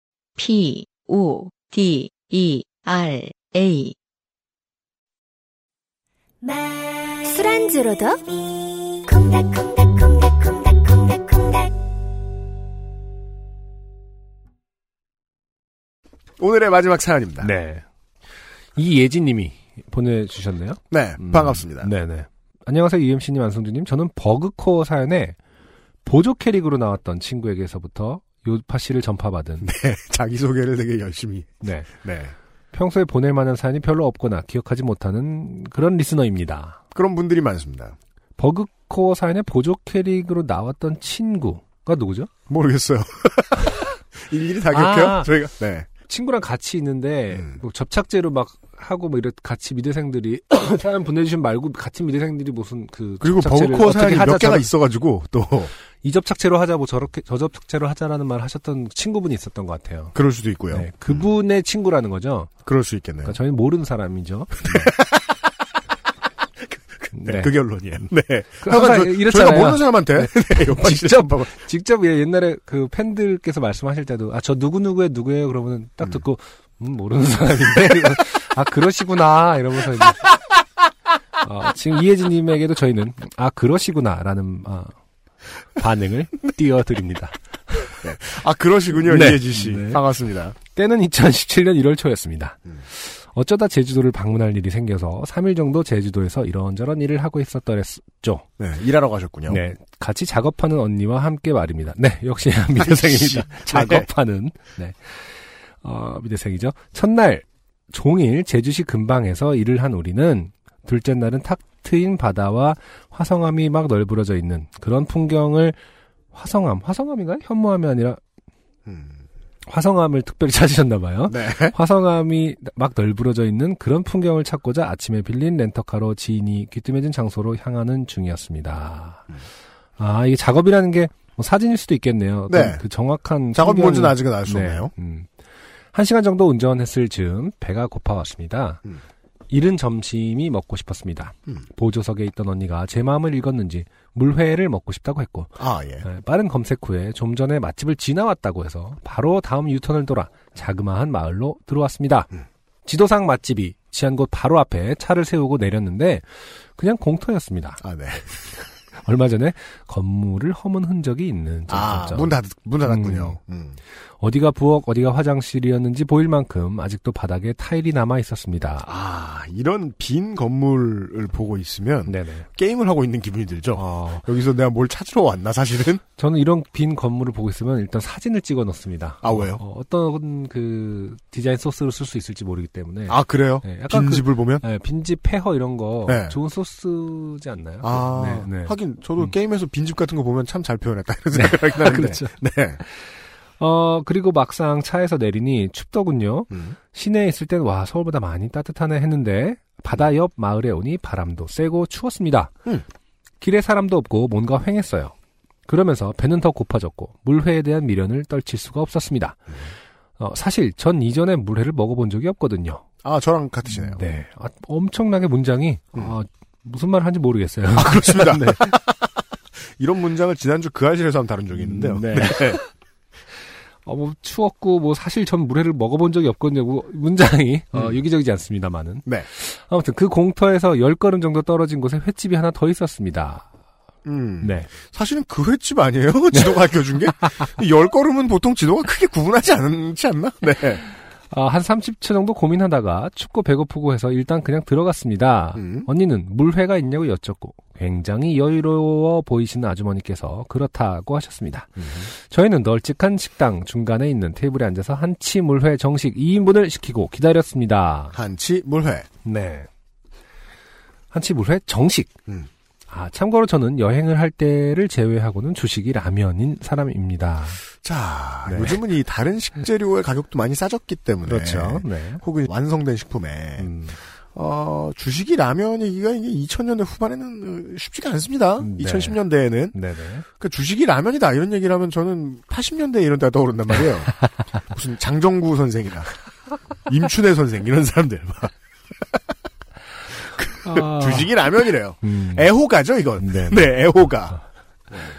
P, O, D, E, R, A. 술안주로도 콩닥콩닥콩닥콩닥콩닥콩닥 오늘의 마지막 사연입니다. 네, 네. 이예진님이 보내주셨네요. 음, 반갑습니다. 네네. 안녕하세요, UMC님, 안성주님. 저는 버그코어 사연에 보조 캐릭으로 나왔던 친구에게서부터 요파 씨를 전파받은. 네. 자기 소개를 되게 열심히. 네. 네, 평소에 보낼 만한 사연이 별로 없거나 기억하지 못하는 그런 리스너입니다. 그런 분들이 많습니다. 버그코어 사연에 보조 캐릭으로 나왔던 친구가 누구죠? 모르겠어요. 일일이 다 기억해요? 아. 저희가 네, 친구랑 같이 있는데 음. 뭐 접착제로 막 하고 뭐 이렇 같이 미대생들이 사연 보내주신 말고 같이 미대생들이 무슨 그 그리고 접착제를 버그코어 어떻게 사연이 하자 몇 개가 저런- 있어가지고 또 이 접착제로 하자 뭐 저렇게 저 접착제로 하자라는 말 하셨던 친구분이 있었던 것 같아요. 그럴 수도 있고요. 네, 그분의 친구라는 거죠. 그럴 수 있겠네요. 그러니까 저희는 모르는 사람이죠. 네, 네. 그 결론이에요. 네, 그 하여간 항상 저- 저희가 이렇잖아요. 모르는 사람한테 네, 요파 씨를 직접 전파받- 직접 예, 옛날에 그 팬들께서 말씀하실 때도 아 저 누구 누구의 누구예요 그러면 딱 듣고 음, 모르는 사람인데 아 그러시구나 이러면서 이제 어, 지금 이혜진님에게도 저희는 아 그러시구나라는 아, 반응을 띄워드립니다. 아 그러시군요, 네. 이예지 씨. 아, 네. 반갑습니다. 음. 때는 2017년 1월 초였습니다. 어쩌다 제주도를 방문할 일이 생겨서 3일 정도 제주도에서 이런저런 일을 하고 있었더랬죠. 네, 일하러 가셨군요. 네, 같이 작업하는 언니와 함께 말입니다. 네, 역시 미대생입니다. 네. 작업하는 네, 어, 미대생이죠. 첫날 종일 제주시 근방에서 일을 한 우리는 둘째 날은 탁 트인 바다와 화성암이 막 널브러져 있는 그런 풍경을 화성암, 화성암인가요? 현무암이 아니라 음, 화성암을 특별히 찾으셨나봐요. 네. 화성암이 막 널브러져 있는 그런 풍경을 찾고자 아침에 빌린 렌터카로 지인이 귀뜸해진 장소로 향하는 중이었습니다. 음. 아, 이게 작업이라는 게뭐 사진일 수도 있겠네요. 어떤 네. 그 정확한 작업이 풍경- 뭔지는 아직은 알 수 없네요. 네, 음. 한 시간 정도 운전했을 즈음 배가 고파왔습니다. 음. 이른 점심이 먹고 싶었습니다. 음. 보조석에 있던 언니가 제 마음을 읽었는지 물회를 먹고 싶다고 했고 아 예. 네, 빠른 검색 후에 좀 전에 맛집을 지나왔다고 해서 바로 다음 유턴을 돌아 자그마한 마을로 들어왔습니다. 음. 지도상 맛집이 지한 곳 바로 앞에 차를 세우고 내렸는데 그냥 공터였습니다. 아 네. 얼마 전에 건물을 허문 흔적이 있는 점점점. 아문 닫, 문 닫았군요. 음. 어디가 부엌 어디가 화장실이었는지 보일 만큼 아직도 바닥에 타일이 남아 있었습니다. 아 이런 빈 건물을 보고 있으면 네네. 게임을 하고 있는 기분이 들죠. 어, 여기서 내가 뭘 찾으러 왔나 사실은 저는 이런 빈 건물을 보고 있으면 일단 사진을 찍어 넣습니다. 아 왜요? 어, 어떤 그 디자인 소스로 쓸 수 있을지 모르기 때문에 아 그래요? 네, 약간 빈 그- 집을 보면 네, 빈집 폐허 이런 거 네. 좋은 소스지 않나요? 아 네, 네. 하긴 저도 음. 게임에서 빈집 같은 거 보면 참 잘 표현했다 이런 생각이 나는데 그렇죠. 네. 어 그리고 막상 차에서 내리니 춥더군요. 음. 시내에 있을 땐 와 서울보다 많이 따뜻하네 했는데 바다 옆 마을에 오니 바람도 세고 추웠습니다. 음. 길에 사람도 없고 뭔가 횡했어요. 그러면서 배는 더 고파졌고 물회에 대한 미련을 떨칠 수가 없었습니다. 음. 어, 사실 전 이전에 물회를 먹어본 적이 없거든요. 아 저랑 같으시네요. 네, 아, 엄청나게 문장이 음. 아, 무슨 말 하는지 모르겠어요. 아 그렇습니다. 네. 이런 문장을 지난주 그 아실에서 한번 다룬 적이 있는데요. 음, 네. 어, 뭐, 추웠고, 뭐, 사실 전 물회를 먹어본 적이 없거든요. 뭐, 문장이, 어, 유기적이지 않습니다만은. 음. 네. 아무튼 그 공터에서 열 걸음 정도 떨어진 곳에 횟집이 하나 더 있었습니다. 음. 네. 사실은 그 횟집 아니에요? 지도가 알려준 게? 이열 걸음은 보통 지도가 크게 구분하지 않지 않나? 네. 아, 한 30초 정도 고민하다가 춥고 배고프고 해서 일단 그냥 들어갔습니다. 음. 언니는 물회가 있냐고 여쭙고 굉장히 여유로워 보이시는 아주머니께서 그렇다고 하셨습니다. 저희는 널찍한 식당 중간에 있는 테이블에 앉아서 한치 물회 정식 2인분을 시키고 기다렸습니다. 한치 물회. 네. 한치 물회 정식. 음. 아, 참고로 저는 여행을 할 때를 제외하고는 주식이 라면인 사람입니다. 자, 네. 요즘은 이 다른 식재료의 가격도 많이 싸졌기 때문에. 네. 혹은 완성된 식품에 음, 어, 주식이 라면이기가 이게 2000년대 후반에는 쉽지가 않습니다. 네. 2010년대에는 네네. 그러니까 주식이 라면이다 이런 얘기를 하면 저는 80년대 이런 데가 떠오른단 말이에요. 무슨 장정구 선생이나 임춘애 선생 이런 사람들 막 주식이 라면이래요. 음, 애호가죠 이건. 네. 네, 애호가.